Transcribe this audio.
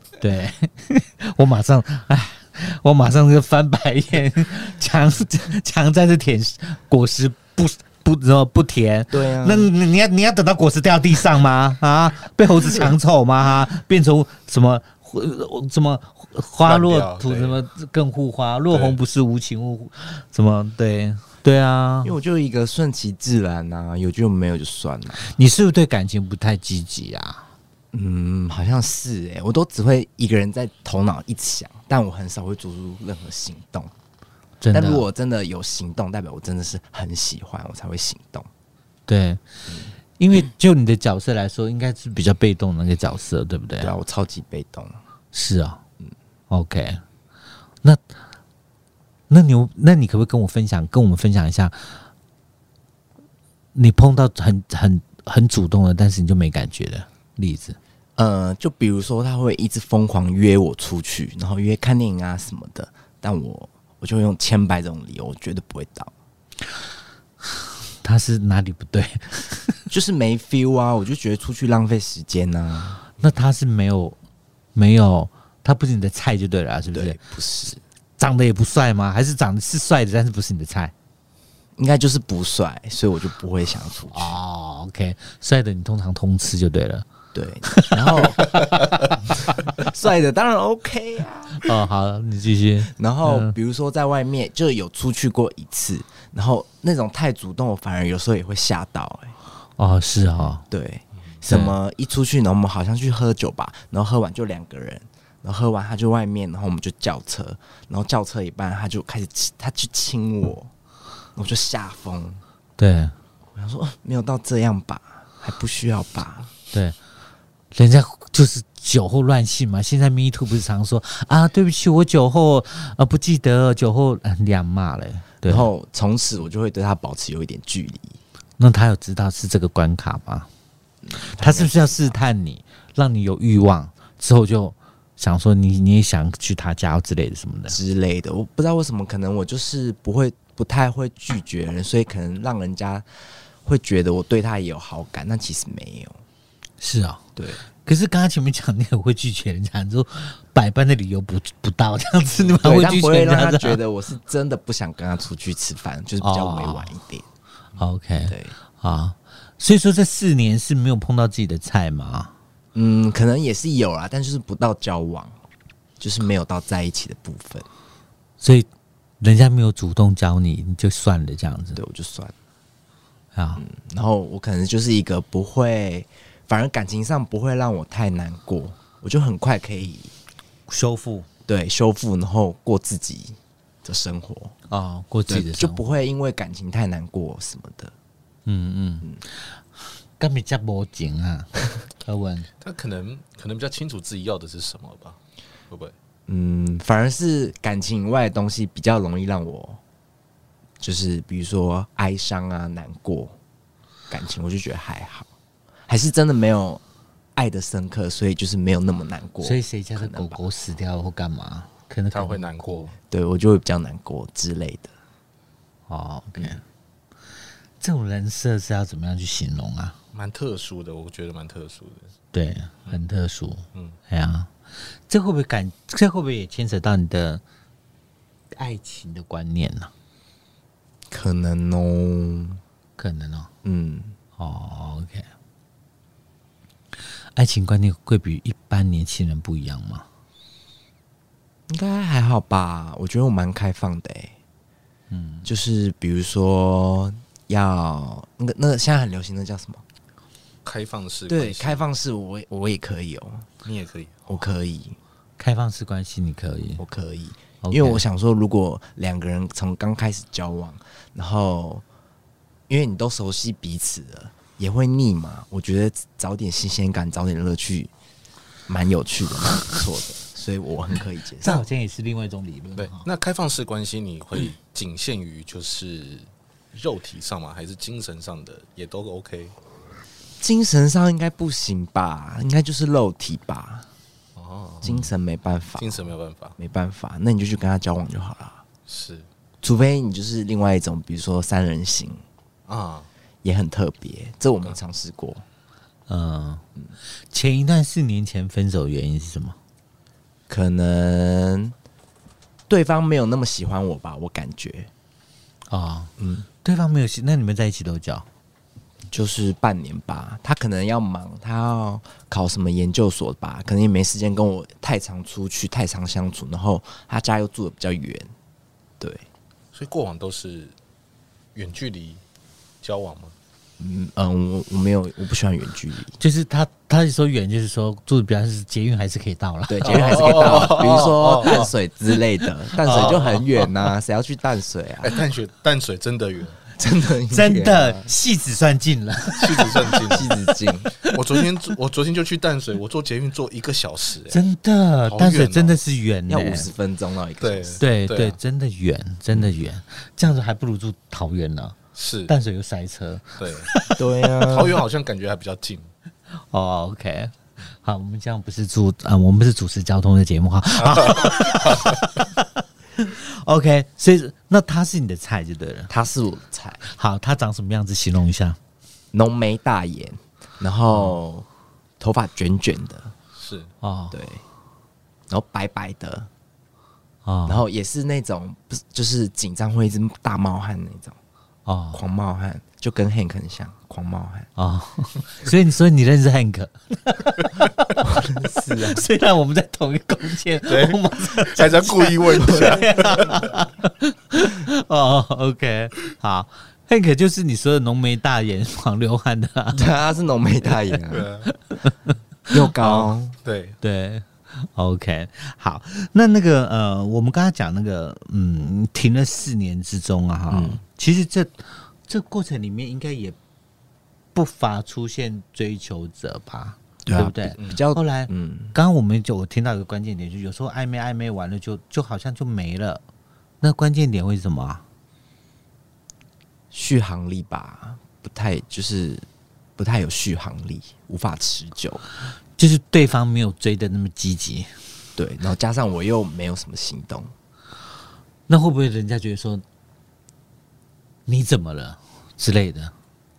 对， 我马上，哎，我马上就翻白眼，强强在是舔果实不不然后不甜，对啊那你你要你要等到果实掉地上吗？ 啊，被猴子抢走吗？哈，变成什么呃什么花落烂掉土对什么更护花，落红不是无情物，什么对对啊因为？我就一个顺其自然呐、有就没有就算了。你是不是对感情不太积极啊？嗯，好像是哎、我都只会一个人在头脑一直想，但我很少会做出任何行动。真的但，如果真的有行动，代表我真的是很喜欢，我才会行动。对，因为就你的角色来说，应该是比较被动的那个角色，对不对？对啊，我超级被动。是啊、o k 那那你有那你可不可以跟我分享，跟我们分享一下，你碰到很很很主动的，但是你就没感觉的例子？呃，就比如说他会一直疯狂约我出去，然后约看电影啊什么的，但我我就会用千百种理由，我绝对不会到，他是哪里不对？ 就是没 feel 啊，我就觉得出去浪费时间啊呐、那他是没有没有，他不是你的菜就对了啊、是不是对？，不是，长得也不帅吗？还是长得是帅的，但是不是你的菜？应该就是不帅，所以我就不会想出去。哦，OK，帅的你通常通吃就对了。对，然后 帅的当然 OK 啊。哦，好，你继续。然后比如说在外面就有出去过一次，然后那种太主动，我反而有时候也会吓到哎、哦，是哦，对，什么一出去，然后我们好像去喝酒吧，然后喝完就两个人。然后喝完，他就外面，然后我们就叫车，然后叫车一半，他就开始亲他去亲我，我就吓疯。对我想说，呃没有到这样吧，还不需要吧？对，人家就是酒后乱性嘛。现在 Me Too 不是常说啊，对不起，我酒后啊不记得酒后呃两骂嘞。对然，后从此我就会对他保持有一点距离。那他有知道是这个关卡吗？他是不是要试探你，让你有欲望之后就想说你你也想去他家之类的什么的？之类的，我不知道为什么，可能我就是不会不太会拒绝人，所以可能让人家会觉得我对他也有好感，但其实没有。是啊、对，可是刚刚前面讲，你很会拒绝人家，你说百般的理由不不到这样子，你蛮对，会但拒不绝会人让家他的。觉得我是真的不想跟他出去吃饭，就是比较委婉一点。哦 OK，对，啊，所以说这四年是没有碰到自己的菜吗？嗯，可能也是有啦，但就是不到交往，就是没有到在一起的部分。所以人家没有主动教你，你就算了这样子对，嗯我就算了。啊。然后我可能就是一个不会，反而感情上不会让我太难过，我就很快可以修复对修复，然后过自己的生活，啊，过自对，己的就生活不会因为感情太难过什么的。嗯嗯，干比较无情啊，柯 文他可能可能比较清楚自己要的是什么吧，会不会？嗯，反而是感情以外的东西比较容易让我，就是比如说哀伤啊、难过，感情我就觉得还好，还是真的没有爱的深刻，所以就是没有那么难过。所以谁家的可能狗吧狗死掉或干嘛，可能他会难过。对我就会比较难过之类的。哦。OK，、这种人设是要怎么样去形容啊？蛮特殊的，我觉得蛮特殊的。对，很特殊。嗯，哎呀，这会不会感？这会不会也牵扯到你的爱情的观念呢、可能哦，可能哦。嗯，哦，OK。爱情观念会比一般年轻人不一样吗？应该还好吧？我觉得我蛮开放的、欸，嗯，就是比如说要那个那个现在很流行的叫什么？开放式关对，系开放式我也我也可以哦、你也可以，我可以，开放式关系你可以我可以， OK 因为我想说，如果两个人从刚开始交往，然后因为你都熟悉彼此了，也会腻嘛。我觉得找点新鲜感，找点乐趣，蛮有趣的，蛮不错的，所以我很可以接这受。好像也是另外一种理论。对。那开放式关系你会仅限于就是肉体上吗？还是精神上的也都 OK？精神上应该不行吧？应该就是肉体吧，哦，精神没办法，精神没有办法，没办法，那你就去跟他交往就好了。是除非你就是另外一种，比如说三人行，啊，也很特别，这我没尝试过。嗯，前一段四年前分手原因是什么？可能对方没有那么喜欢我吧，我感觉哦，嗯，对方没有信，那你们在一起多久？就是半年吧。他可能要忙，他要考什么研究所吧，可能也没时间跟我太常出去、太常相处。然后他家又住的比较远，对，所以过往都是远距离交往吗？嗯嗯，我我没有，我不喜欢远距离。就是他，他是说远，就是说住的比较是捷运还是可以到 啦。 对，捷运还是可以到，啊比如说淡水之类的，淡水就很远呐、谁要去淡水啊 哎、？淡 水淡水真的远，真的很远啊真的戏子算尽了。去子算近。西子近，我昨天我昨天就去淡水，我坐捷运坐一个小时、哎真的，好淡水远哦真的是远、欸， 要五十分钟到一个对小时。对对对，嗯啊真的远，真的远，这样子还不如住桃园呢。是，淡水又塞车。 对，对啊，桃园好像感觉还比较近。哦，OK，好，我们这样不是住啊、我们不是主持交通的节目哈。OK，所以那他是你的菜就对了。他是我的菜，好，他长什么样子？形容一下。浓眉大眼，然后头发卷卷的，是，哦，对，然后白白的，哦，然后也是那种不是就是紧张会一直大冒汗那种，哦，。狂冒汗，就跟 Hank 很像，狂冒汗哦， 所以你说你认识 Hank，是啊， 虽然我们在同一空间，我马上 才在故意问一下。哦，OK，好，Hank 就是你说的浓眉大眼、黄流汗的、啊， 对啊，他是浓眉大眼啊， 哦又高，对，对，OK，好，那那个呃，我们刚刚讲那个，嗯，停了四年之中啊，哈、嗯其实这这过程里面应该也不乏出现追求者吧，啊不对？比比较后来，嗯，刚刚我们就我听到一个关键点，就是有时候暧昧暧昧完了就就好像就没了，那关键点会是什么啊？续航力吧，不太就是不太有续航力，无法持久。就是对方没有追的那么积极，对，然后加上我又没有什么行动，那会不会人家觉得说你怎么了之类的。